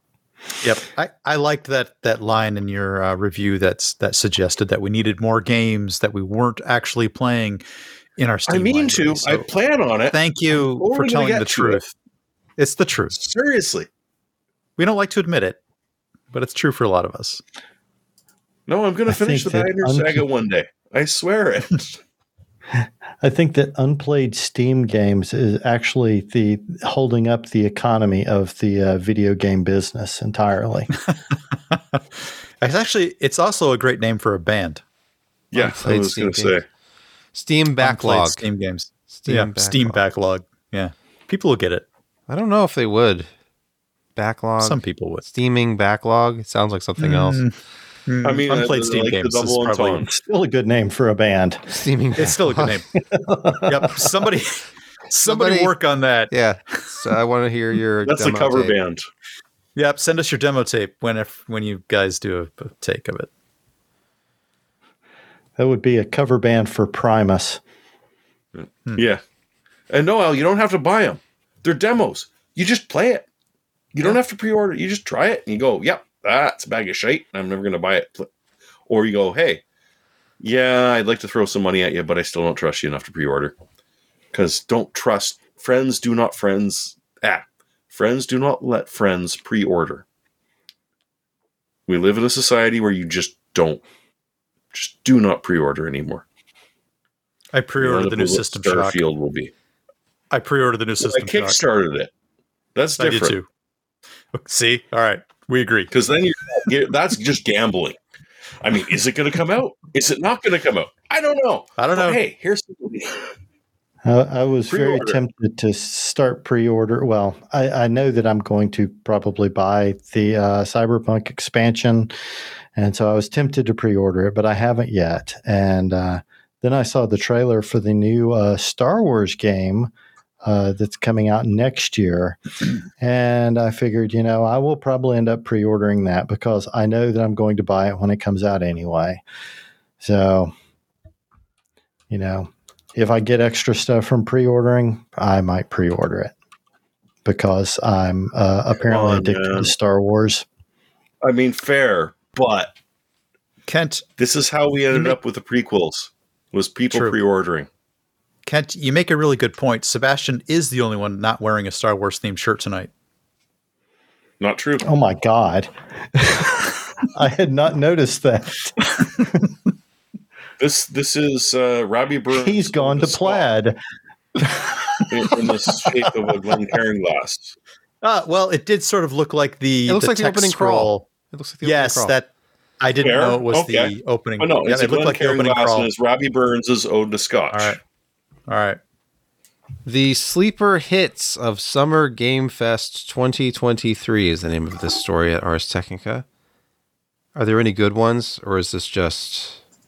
Yep, I, I liked that that line in your uh, review that's that suggested that we needed more games that we weren't actually playing in our Steam. I mean to. So I plan on it. thank you for telling the to truth. It's the truth. Seriously. We don't like to admit it, but it's true for a lot of us. No, I'm going I to finish the think that Bagger un- Saga one day. I swear it. I think that unplayed Steam games is actually the holding up the economy of the uh, video game business entirely. It's actually it's also a great name for a band. yeah, I was Steam going to say. games. Steam Unplayed backlog. Steam games. Steam yeah, Steam backlog. Yeah, people will get it. I don't know if they would. Backlog. Some people would. Steaming backlog. It sounds like something else. Mm, I mean, I- unplayed I Steam like games is probably entendre. Still a good name for a band. Steaming. it's still a good name. yep. Somebody, somebody, Somebody- work on that. Yeah. So I want to hear your. That's the demo cover tape. band. Yep. Send us your demo tape when if when you guys do a, a take of it. That would be a cover band for Primus. Yeah. And no, Al, you don't have to buy them. They're demos. You just play it. You don't have to pre-order. You just try it and you go, "Yep, that's a bag of shite. I'm never going to buy it." Or you go, "Hey, yeah, I'd like to throw some money at you, but I still don't trust you enough to pre-order." Cuz don't trust friends do not friends ah, friends do not let friends pre-order. We live in a society where you just don't just do not pre-order anymore. I pre-ordered the new System Shock. Starfield will be. I pre-ordered the new I System Shock. kickstarted it. That's I did different too. See, all right, we agree. because then you're, you're that's just gambling. I mean, is it going to come out? Is it not going to come out? I don't know. I don't But know. hey, here's Uh, I was very Pre-order. tempted to start pre-order. Well, I, I know that I'm going to probably buy the uh, Cyberpunk expansion, and so I was tempted to pre-order it, but I haven't yet. And uh, then I saw the trailer for the new uh, Star Wars game uh, that's coming out next year, and I figured, you know, I will probably end up pre-ordering that because I know that I'm going to buy it when it comes out anyway. So, you know, if I get extra stuff from pre-ordering, I might pre-order it because I'm uh, apparently on, addicted man. to Star Wars. I mean, fair, but Kent, this is how we ended up with the prequels. Was people True. pre-ordering? Kent, you make a really good point. Sebastian is the only one not wearing a Star Wars themed shirt tonight. Not true. Oh my god, I had not noticed that. This this is uh, Robbie Burns. He's gone to plaid. in, in the shape of a Glencairn glass. Ah, well, it did sort of look like the. It looks like the opening scroll. crawl. It looks like the Yes, opening crawl. that I didn't Fair. know it was Okay. the opening. Oh no, yeah, it's a it looked like the opening glass, crawl. and Robbie Burns' ode to Scotch. All right, all right. The sleeper hits of Summer Game Fest 2023 is the name of this story at Ars Technica. Are there any good ones, or is this just